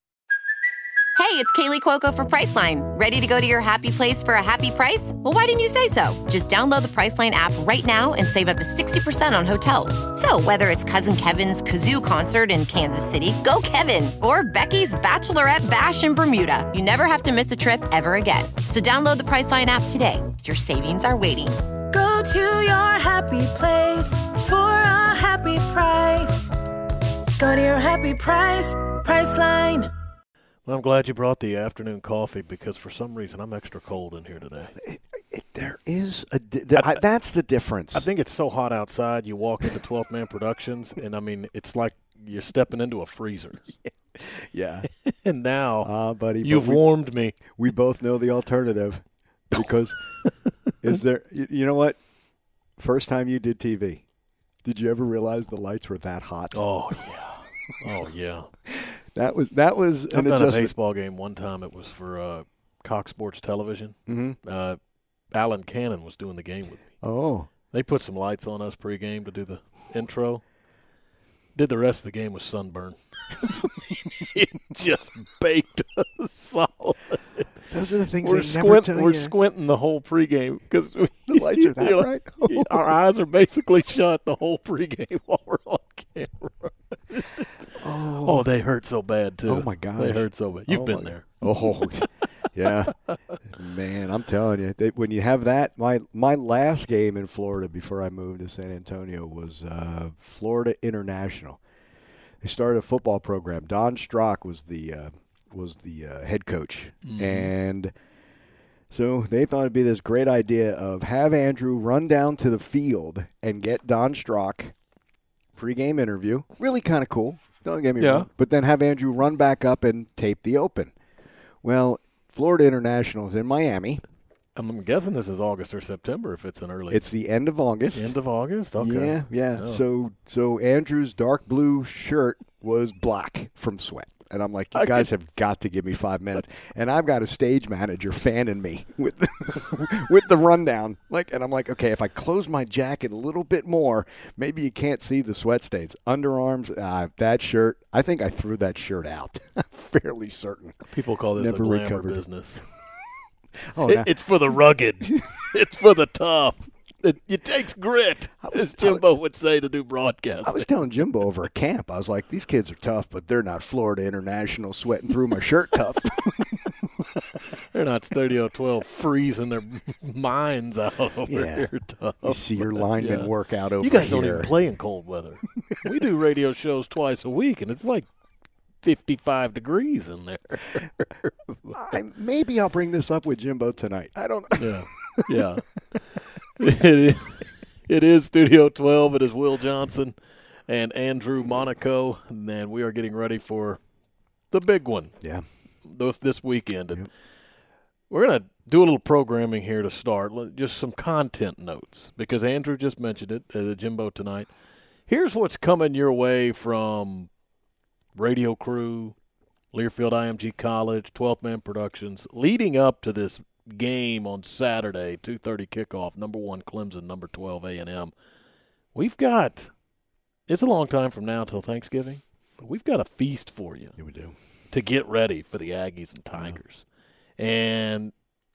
Hey, it's Kaley Cuoco for Priceline. Ready to go to your happy place for a happy price? Well, why didn't you say so? Just download the Priceline app right now and save up to 60% on hotels. So, whether it's Cousin Kevin's Kazoo concert in Kansas City, go Kevin, or Becky's Bachelorette Bash in Bermuda, you never have to miss a trip ever again. So, download the Priceline app today. Your savings are waiting. Go to your happy place for a happy price. Go to your happy price, Priceline. I'm glad you brought the afternoon coffee because for some reason I'm extra cold in here today. It, it, there is a di- th- I, that's the difference. I think it's so hot outside. You walk into 12 Man Productions, and I mean, it's like you're stepping into a freezer. yeah. and now, Ah, buddy, you've we- warmed me. We both know the alternative because is there? You know what? First time you did TV, did you ever realize the lights were that hot? Oh yeah, oh yeah. That was that was I've an done a baseball game one time. It was for uh, Cox Sports Television. Mhm. Uh, Alan Cannon was doing the game with me. Oh, They put some lights on us pregame to do the intro. Did the rest of the game with sunburn. it just baked us solid. those are the things We're, squint, we're squinting the whole pregame because The lights are that bright? our eyes are basically shut the whole pregame while we're on camera. Oh, they hurt so bad too. Oh, my god, they hurt so bad. You've Oh, been there. Oh, yeah, man. I'm telling you, they, when you have that, my my last game in Florida before I moved to San Antonio was uh, Florida International. They started a football program. Don Strock was the uh, was the uh, head coach, and so they thought it'd be this great idea of have Andrew run down to the field and get Don Strock pregame interview. Really kind of cool. Don't get me Yeah. wrong. But then have Andrew run back up and tape the open. Well, Florida International is in Miami. I'm guessing this is August or September if it's an early. It's the end of August. end of August. Okay. Yeah, yeah. Oh. So so Andrew's dark blue shirt was black from sweat. And I'm like, you guys have got to give me five minutes. And I've got a stage manager fanning me with the, with the rundown. Like, and I'm like, okay, if I close my jacket a little bit more, maybe you can't see the sweat stains. Underarms, uh, that shirt. I think I threw that shirt out. I'm fairly certain. People call this Never a glamour recovered. business. Oh, It- it's for the rugged. it's for the tough. It, it takes grit, was- as Jimbo would say to do broadcasting. I was telling Jimbo over at camp, I was like, these kids are tough, but they're not Florida International sweating through my shirt tough. They're not Studio 12 freezing their minds out over Yeah. here tough. you see your linemen Yeah. work out over You guys here. don't even play in cold weather. we do radio shows twice a week, and it's like 55 degrees in there. I, maybe I'll bring this up with Jimbo tonight. I don't know. Yeah. Yeah. it, is, it is Studio 12. It is Will Johnson and Andrew Monaco. And then we are getting ready for the big one Yeah. this, this weekend. And we're going to do a little programming here to start, just some content notes, because Andrew just mentioned it, uh, Jimbo tonight. Here's what's coming your way from Radio Crew, Learfield IMG College, 12th Man Productions, leading up to this game on Saturday, 2:30 kickoff. Number one Clemson, number 12 A&M. We've got. It's a long time from now till Thanksgiving, but we've got a feast for you Yeah, we do. to get ready for the Aggies and Tigers, and